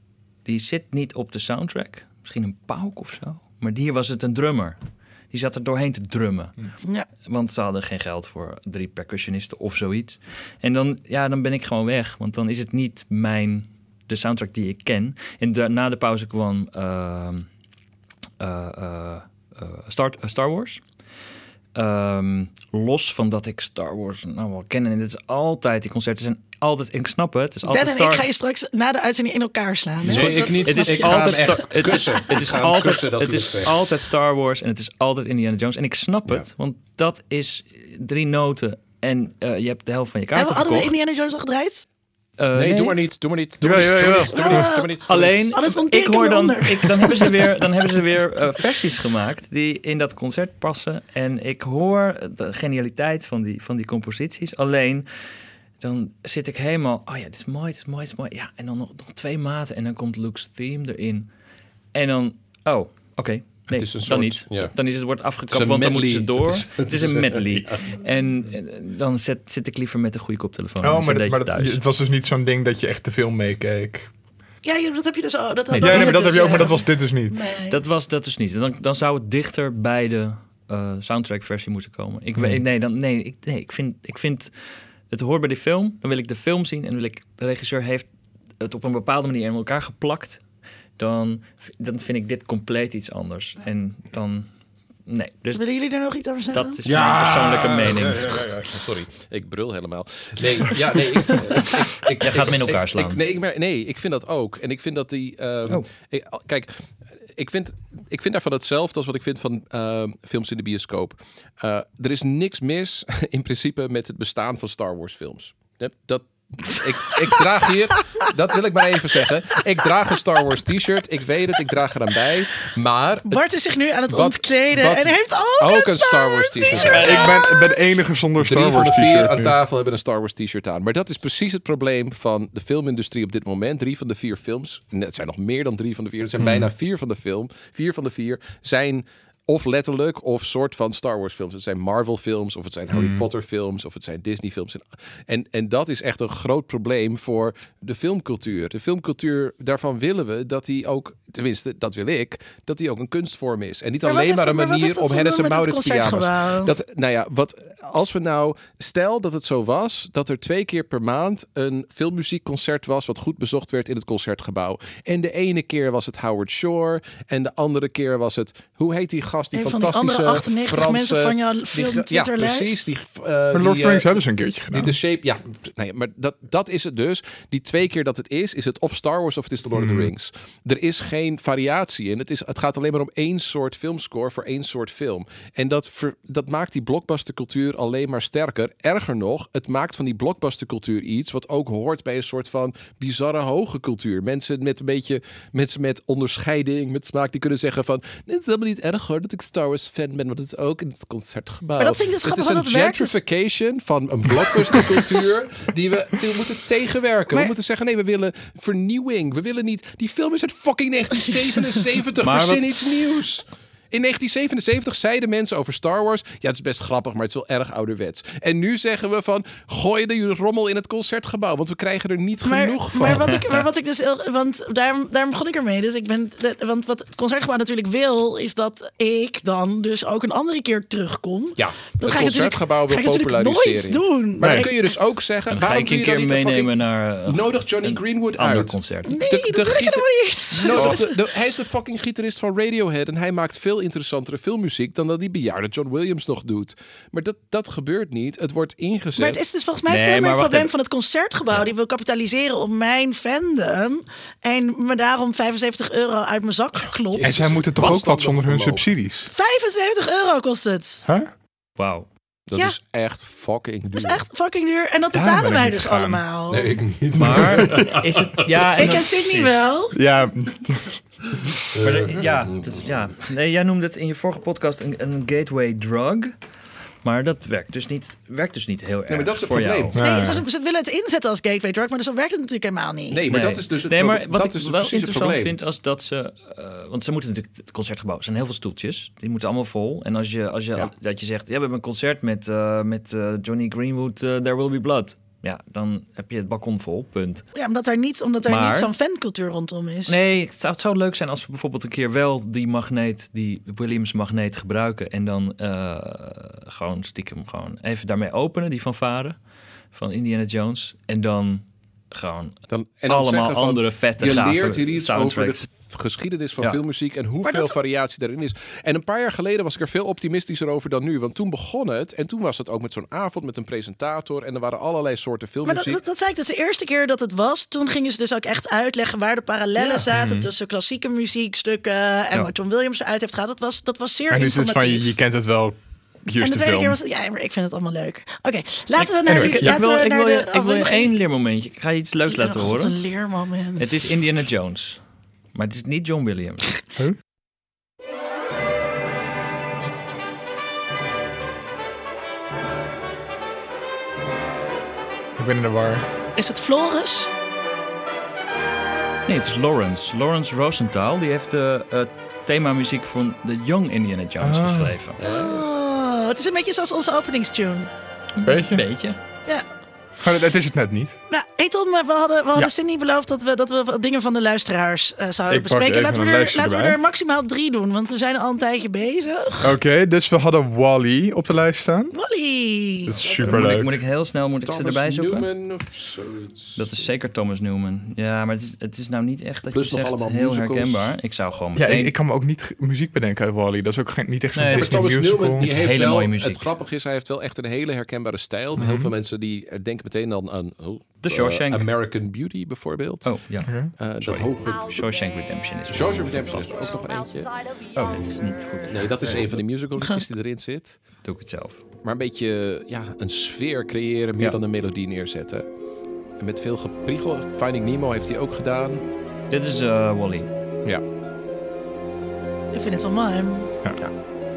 die zit niet op de soundtrack. Misschien een pauk of zo. Maar hier was het een drummer. Die zat er doorheen te drummen. Ja. Want ze hadden geen geld voor drie percussionisten of zoiets. En dan, ja, dan ben ik gewoon weg. Want dan is het niet mijn, de soundtrack die ik ken. En da- na de pauze kwam ehm, eh, eh, eh, Star, eh, Star Wars. Ehm, los van dat ik Star Wars nou wel ken. En het is altijd, die concerten zijn altijd, ik snap het. Het is altijd Dan en Star ik ga je straks na de uitzending in elkaar slaan. Nee, ik niet. Het is Ik altijd, echt Star- het is, het is altijd, het is altijd Star Wars en het is altijd Indiana Jones. En ik snap het, want dat is drie noten en eh, je hebt de helft van je Hebben kaarten we- hadden we verkocht. Indiana Jones al gedraaid? Eh, Nee, doe maar niet. Doe maar niet. Doe maar niet. ja. Doe maar niet. Doe maar niet. Doe maar niet. Alleen, monteer ik hoor dan, ik, dan hebben ze weer, dan hebben ze weer eh, versies gemaakt die in dat concert passen. En ik hoor de genialiteit van die, van die composities. Alleen, dan zit ik helemaal, oh ja, dit is mooi, dit is mooi, dit is mooi. Ja, en dan nog, nog twee maten en dan komt Luke's theme erin. En dan, oh, oké. Nee, is een dan soort- niet. ja. Dan is het wordt Het is afgekapt, want dan moeten ze door. Het Het is- is, een medley. En, eh, dan zit, zit ik liever met een goede koptelefoon. Oh, maar, dat- maar dat- het was dus niet zo'n ding dat je echt de film meekeek. Ja, joh, dat heb je dus. Dat, Nee, Ja, nee, maar dat heb je ook, dus, maar dat ja. was dit dus niet. Nee. Dat was dat dus niet. Dan, dan zou het dichter bij de eh, soundtrack-versie moeten komen. Ik, weet- Hmm. nee, dan, nee, ik, nee ik, vind, ik vind het hoort bij de film. Dan wil ik de film zien en wil ik de regisseur heeft het op een bepaalde manier in elkaar geplakt. Dan, dan vind ik dit compleet iets anders. En dan nee, dus Willen jullie daar nog iets over zeggen? dat is mijn persoonlijke mening. Sorry, ik brul helemaal. Nee, ja, nee. Ik, ik, ik, Jij gaat in elkaar slaan. ik- nee, ik, maar, nee, ik vind dat ook. En ik vind dat die. ehm, Oh. ik- kijk, ik vind, ik vind daarvan hetzelfde als wat ik vind van ehm, films in de bioscoop. Eh, er is niks mis in principe met het bestaan van Star Wars films. Dat, dat, ik, ik draag hier, dat wil ik maar even zeggen. Ik draag een Star Wars t-shirt. Ik weet het, ik draag eraan bij. Maar Bart is zich nu aan het Wat- ontkleden wat- en heeft ook, ook een Star Wars t-shirt. aan. Ik ben, ben de enige zonder Star Drie van Wars de vier t-shirt aan tafel hebben een Star Wars t-shirt aan. Maar dat is precies het probleem van de filmindustrie op dit moment. Drie van de vier films, het zijn nog meer dan drie van de vier. Het zijn bijna vier van de film. Vier van de vier zijn of letterlijk of soort van Star Wars films. Het zijn Marvel films of het zijn Harry Potter films of het zijn Disney films. En, en dat is echt een groot probleem voor de filmcultuur. De filmcultuur, daarvan willen we dat die ook, tenminste dat wil ik, dat die ook een kunstvorm is. En niet Maar alleen maar een manier om te Hennis en Maurits pyjama's. Dat, nou ja, wat, als we nou, stel dat het zo was dat er twee keer per maand een filmmuziekconcert was wat goed bezocht werd in het concertgebouw. En de ene keer was het Howard Shore en de andere keer was het, hoe heet die gast, die Een van die fantastische andere 98 Franse, mensen van jouw die- film Ja, Twitterlijst. precies. Die, Maar die, Lord of the Rings eh, hebben ze een keertje die gedaan. de shape, ja, nee, maar dat, dat is het dus. Die twee keer dat het is, is het of Star Wars of het is The Lord of the Rings. Er is geen variatie in. Het, is, het gaat alleen maar om één soort filmscore voor één soort film. En dat, ver- dat maakt die blockbustercultuur alleen maar sterker. Erger nog, het maakt van die blockbustercultuur iets wat ook hoort bij een soort van bizarre hoge cultuur. Mensen met een beetje, mensen met onderscheiding, met smaak, die kunnen zeggen van, dit is helemaal niet erg hoor dat ik Star Wars fan ben, want het is ook in het concertgebouw. Maar dat vind ik dus het is een dat werkt dus- gentrification van een blockbustercultuur die we, die we moeten tegenwerken. we moeten zeggen, nee, we willen vernieuwing. We willen niet... Die film is uit fucking 1977. Maar Verzin iets nieuws. In 1977 zeiden mensen over Star Wars... Ja, het is best grappig, maar het is wel erg ouderwets. En nu zeggen we van... Gooi de rommel in het concertgebouw. Want we krijgen er niet Maar, genoeg van. maar wat ik, maar wat ik dus, heel- want daarom, daarom begon ik ermee. Dus ik ben, want wat het concertgebouw natuurlijk wil, is dat ik dan dus ook een andere keer terugkom. ja, Dat het ga ik natuurlijk, concertgebouw wil populariseren. nooit doen. Maar dan kun je dus ook zeggen... Dan ga waarom een je dan niet meenemen fucking- naar eh, Nodig Johnny een Greenwood ander uit. concert. Nee, de- dat de wil ik helemaal niet. De- hij is de fucking gitarist van Radiohead en hij maakt veel interessantere filmmuziek dan dat die bejaarde John Williams nog doet. Maar dat, dat gebeurt niet. Het wordt ingezet. Maar het is dus volgens mij Nee, veel meer wacht probleem even. van het concertgebouw. Die wil kapitaliseren op mijn fandom. En me daarom 75 euro uit mijn zak geklopt. En zij moeten toch ook wat zonder hun subsidies? 75 euro kost het. Huh? Wauw. dat Ja. is echt fucking duur. Dat is echt fucking duur. En dat betalen wij dus allemaal. Nee, ik niet. Maar is het... Ja, en ik en Sydney wel. Ja, Maar de- ja, dat, ja. Nee, jij noemde het in je vorige podcast een, een gateway drug. Maar dat werkt dus niet, werkt dus niet heel erg maar dat is het probleem. Nee, ze, ze willen het inzetten als gateway drug, maar zo werkt het natuurlijk helemaal niet. Nee, maar Nee. dat is dus het Nee, maar wat dat ik is wel precies het interessant vind, als dat ze... eh, want ze moeten natuurlijk... Het concertgebouw er zijn heel veel stoeltjes. Die moeten allemaal vol. En als je, als je, Ja. dat je zegt... Ja, we hebben een concert met, eh, met eh, Johnny Greenwood, eh, There Will Be Blood. Ja, dan heb je het balkon vol, punt. Ja, omdat er niet, omdat er Maar- niet zo'n fancultuur rondom is. Nee, het zou, het zou leuk zijn als we bijvoorbeeld een keer wel die magneet, die Williams magneet gebruiken. En dan eh, gewoon stiekem gewoon even daarmee openen, die fanfare van Indiana Jones. En dan gewoon Dan, en dan allemaal zeggen van, andere vette Je leert hier iets over de geschiedenis van Ja. filmmuziek en hoeveel dat- variatie daarin is. En een paar jaar geleden was ik er veel optimistischer over dan nu. Want toen begon het en toen was het ook met zo'n avond met een presentator. En er waren allerlei soorten Maar dat, filmmuziek. dat, dat zei ik dus de eerste keer dat het was. Toen gingen ze dus ook echt uitleggen waar de parallellen zaten tussen klassieke muziekstukken en Mhm. Ja. wat John Williams eruit heeft gehad. Dat was, dat was zeer en nu is het van, je, informatief. je kent het wel. Hier en de de tweede film. keer was het, ja, maar ik vind het allemaal leuk. Oké, laten we naar anyway, die, ja, Ik laten wil, we naar je- ik wil je aflevering- één leermomentje. Ik ga je iets leuks laten God, horen. een leermoment. Het is Indiana Jones. Maar het is niet John Williams. ik ben in de war. Is het Floris? Nee, het is Lawrence. Lawrence Rosenthal. Die heeft de uh, themamuziek van de Young Indiana Jones Ah. geschreven. Oh, het is een beetje zoals onze openingstune. Weet je? Beetje. Ja. Het is het net niet. Nou, hey Tom, we hadden, we hadden Ja. Cindy beloofd dat we, dat we wat dingen van de luisteraars eh, zouden Ik bespreken. Laten, we er, laten we er maximaal drie doen, want we zijn al een tijdje bezig. Oké, dus we hadden Wally op de lijst staan. Wally! Dat is Moet super ik, leuk. moet ik heel snel moet ik ze Thomas erbij zoeken? Newman of zoiets. Dat is zeker Thomas Newman. Ja, maar het is, het is nou niet echt dat Plus je nog zegt allemaal heel musicals. herkenbaar. Ik zou gewoon Ja, meteen... ik, ik kan me ook niet muziek bedenken uit Wally. Dat is ook geen, niet echt zo'n Nee, Thomas musical. Newman, die heeft hele wel, mooie muziek. Het grappige is, hij heeft wel echt een hele herkenbare stijl. Mhm. Heel veel mensen die eh, denken meteen dan aan oh, The eh, Shawshank. American Beauty bijvoorbeeld. Oh, ja. Eh, dat hoge... Shawshank Redemption is Shawshank Redemption is er ook nog eentje. Oh, dit is niet goed. Nee, dat is een van de musical liedjes die erin zit. Doe ik het zelf. Maar een beetje ja, een sfeer creëren, meer Ja. dan een melodie neerzetten. En met veel gepriegel. Finding Nemo heeft hij ook gedaan. Dit is eh, Wally. Ja. Ik vind het wel mooi.